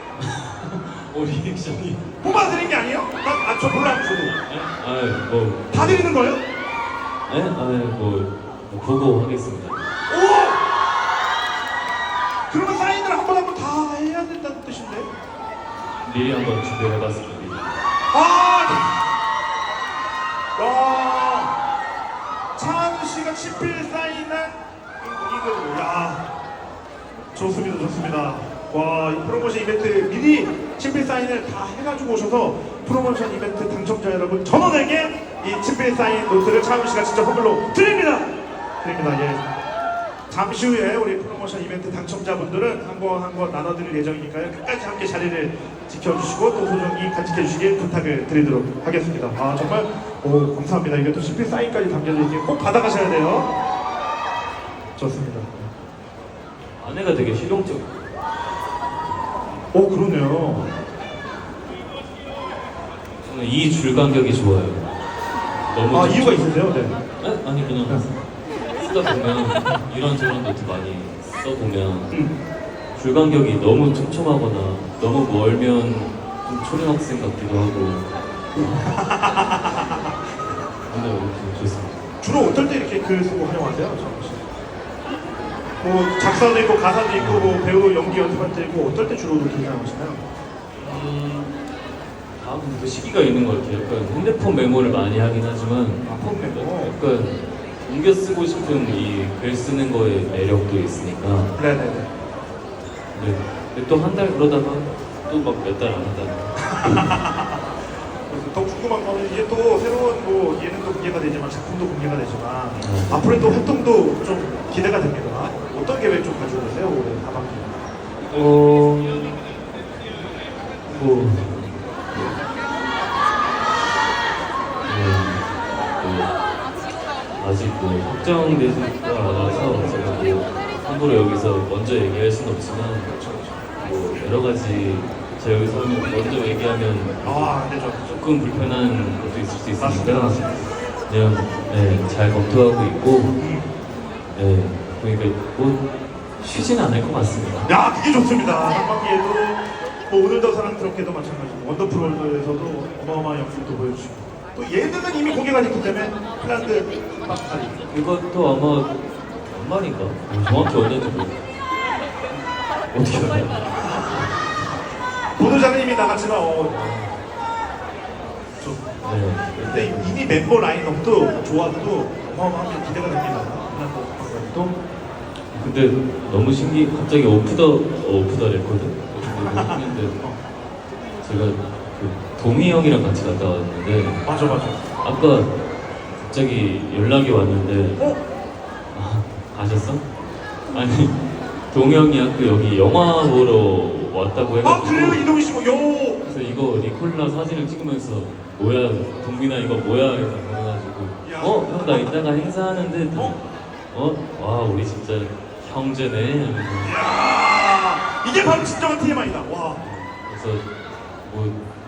오 리액션이 뽑아서 드리는 게 아니에요? 난아저 몰라요 저도 아뭐 다 드리는 거예요? 예? 아뭐 보고 하겠습니다 오! 그러면 사인을 한 번 한 번 다 해야 된다는 뜻인데? 미리 한번 준비해봤습니다 아! 네. 와! 차은우 씨가 친필 사인한 이거 야 좋습니다 좋습니다 와 이 프로모션 이벤트 미리 친필 사인을 다 해가지고 오셔서 프로모션 이벤트 당첨자 여러분 전원에게 이 친필 사인 노트를 차은우 씨가 직접 선물로 드립니다 드립니다 예 잠시 후에 우리 프로모션 이벤트 당첨자분들은 한 권 한 권 나눠드릴 예정이니까요. 끝까지 함께 자리를 지켜주시고 또 소정이 간직해 주시길 부탁을 드리도록 하겠습니다. 아 정말 오 감사합니다. 이게 또 CP 사인까지 담겨져 있으니 꼭 받아가셔야 돼요. 좋습니다. 아내가 되게 실용적 오 그러네요. 저는 이 줄 간격이 좋아요 너무 아 좀- 이유가 있으세요? 네. 에? 아니 그냥 쓰다 보면 이런 저런 노트 많이 써 보면 음. 줄 간격이 너무 촘촘하거나 너무 멀면 좀 초등학생 같기도 하고 근데 이렇게 좋습니다 주로 어떨 때 이렇게 글 쓰고 활용하세요? 정우 씨? 뭐 작사도 있고 가사도 있고 뭐 배우 연기 연습할 때 있고 어떨 때 주로 이렇게 사용하시나요? 음, 다음 그 시기가 있는 것 같아요 약간 핸드폰 메모를 많이 하긴 하지만 아, 폰 메모. 약간 옮겨 쓰고 싶은 이 글 쓰는 거에 매력도 있으니까 네네네. 근데, 또한 달 그러다가 또 막 몇 달안 한다는 그래서 더 궁금한 거는 이제 또 새로운 뭐 예능도 공개가 되지만 작품도 공개가 되지만 네. 앞으로의 또 활동도 좀 기대가 됩니다. 어떤 계획 좀 가지고 계세요 올해 하반기? 어... 뭐... 네, 뭐, 아직 뭐 확정되지가 않아서 제가 뭐 함부로 여기서 먼저 얘기할 수는 없지만 뭐 여러 가지 제가 여기서 먼저 얘기하면 아, 네, 저 조금 불편한 것도 있을 수. 있으니까 그냥 네, 잘 검토하고 있고 음. 네, 그러니까 뭐 쉬지는 않을 것 같습니다. 야, 그게 좋습니다. 한반기에도 뭐 오늘 더 사랑스럽게도 마찬가지고 원더풀월드에서도 어마어마한 연기도 보여주시고 또 예능은 이미 공개가 됐기 때문에 플란드 박사리 이것도 아마 연말인가? 정확히 언제인지 모르 어떻게 알아요? 보도자는 이미 나갔지만 어, 좀 네. 근데 이미 멤버 라인업도 조합도 어마어마하게 기대가 됩니다. 또 근데 너무 신기 갑자기 오프 더 어, 오프 더 레코드 했는데 제가 그 동희 형이랑 같이 갔다 왔는데 맞아 맞아. 아까 갑자기 연락이 왔는데 어? 아, 아셨어? 아니 동영이 아까 여기 영화 보러 왔다고 아 해가지고 그래요 이동희 씨 뭐, 요. 그래서 이거 리콜라 사진을 찍으면서 뭐야 동민아 이거 뭐야 해서 보내가지고 야. 어? 형 나 이따가 행사하는데 어? 어? 와 우리 진짜 형제네 이러면서 이야 이게 바로 진정한 TMI다. 와. 그래서 뭐